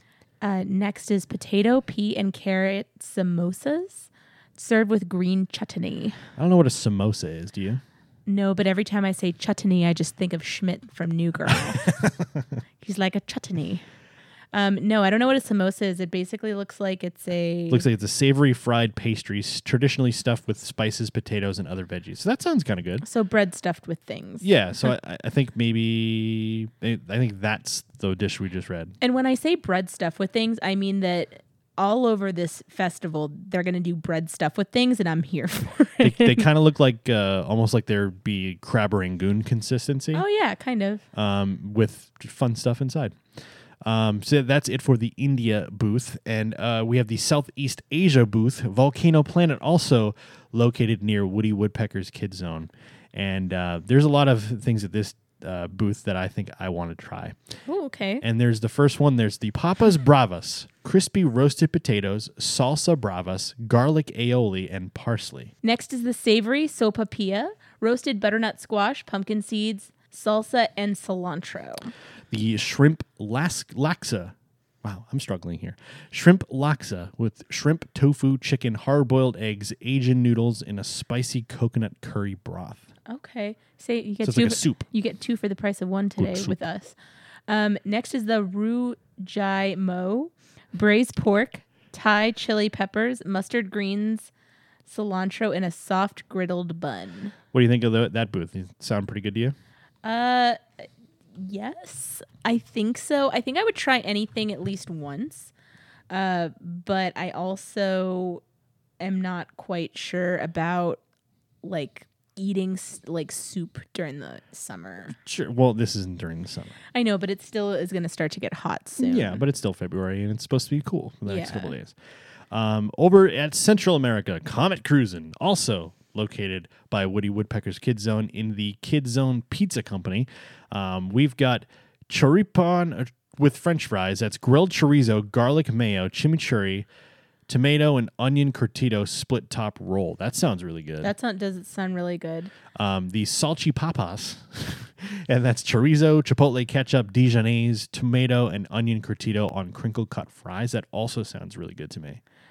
Uh, next is potato, pea, and carrot samosas served with green chutney. I don't know what a samosa is, do you? No, but every time I say chutney, I just think of Schmidt from New Girl. He's like a chutney. Um, no, I don't know what a samosa is. It basically looks like it's a Looks like it's a savory fried pastry s- traditionally stuffed with spices, potatoes, and other veggies. So that sounds kind of good. so bread stuffed with things. Yeah, so I, I think maybe eh, I think that's the dish we just read. And when I say bread stuff with things, I mean that all over this festival, they're going to do bread stuff with things, and I'm here for They, it. they kind of look like uh, almost like there'd be crab rangoon consistency. oh, yeah, kind of. um, with fun stuff inside. Um, so that's it for the India booth, and uh, we have the Southeast Asia booth, Volcano Planet, also located near Woody Woodpecker's Kid Zone. And uh, there's a lot of things at this uh, booth that I think I want to try. Oh, okay. And there's the first one. There's the Papas Bravas, crispy roasted potatoes, salsa bravas, garlic aioli, and parsley. Next is the savory sopapilla, roasted butternut squash, pumpkin seeds, salsa, and cilantro. the shrimp las- laksa. Wow, I'm struggling here. Shrimp laksa with shrimp, tofu, chicken, hard boiled eggs, Asian noodles, and a spicy coconut curry broth. Okay. Say you get So it's two like a for- soup. You get two for the price of one today soup. with us. Um, next is the Ru Jai Mo, braised pork, Thai chili peppers, mustard greens, cilantro, and a soft griddled bun. What do you think of tho- that booth? Does it sound pretty good to you? Uh, yes, I think so. I think I would try anything at least once. Uh, but I also am not quite sure about like eating s- like soup during the summer. Sure. Well, this isn't during the summer. I know, but it still is going to start to get hot soon. Yeah, but it's still February and it's supposed to be cool for the next Yeah. couple days. Um, over at Central America, Comet Cruisin', also located by Woody Woodpecker's Kid Zone in the Kid Zone Pizza Company. Um, we've got choripon uh, with French fries. That's grilled chorizo, garlic mayo, chimichurri, tomato, and onion curtido split top roll. That sounds really good That sound does it sound really good. um, the salchipapas, and that's chorizo, chipotle ketchup, Dijonnaise, tomato, and onion curtido on crinkle cut fries. That also sounds really good to me.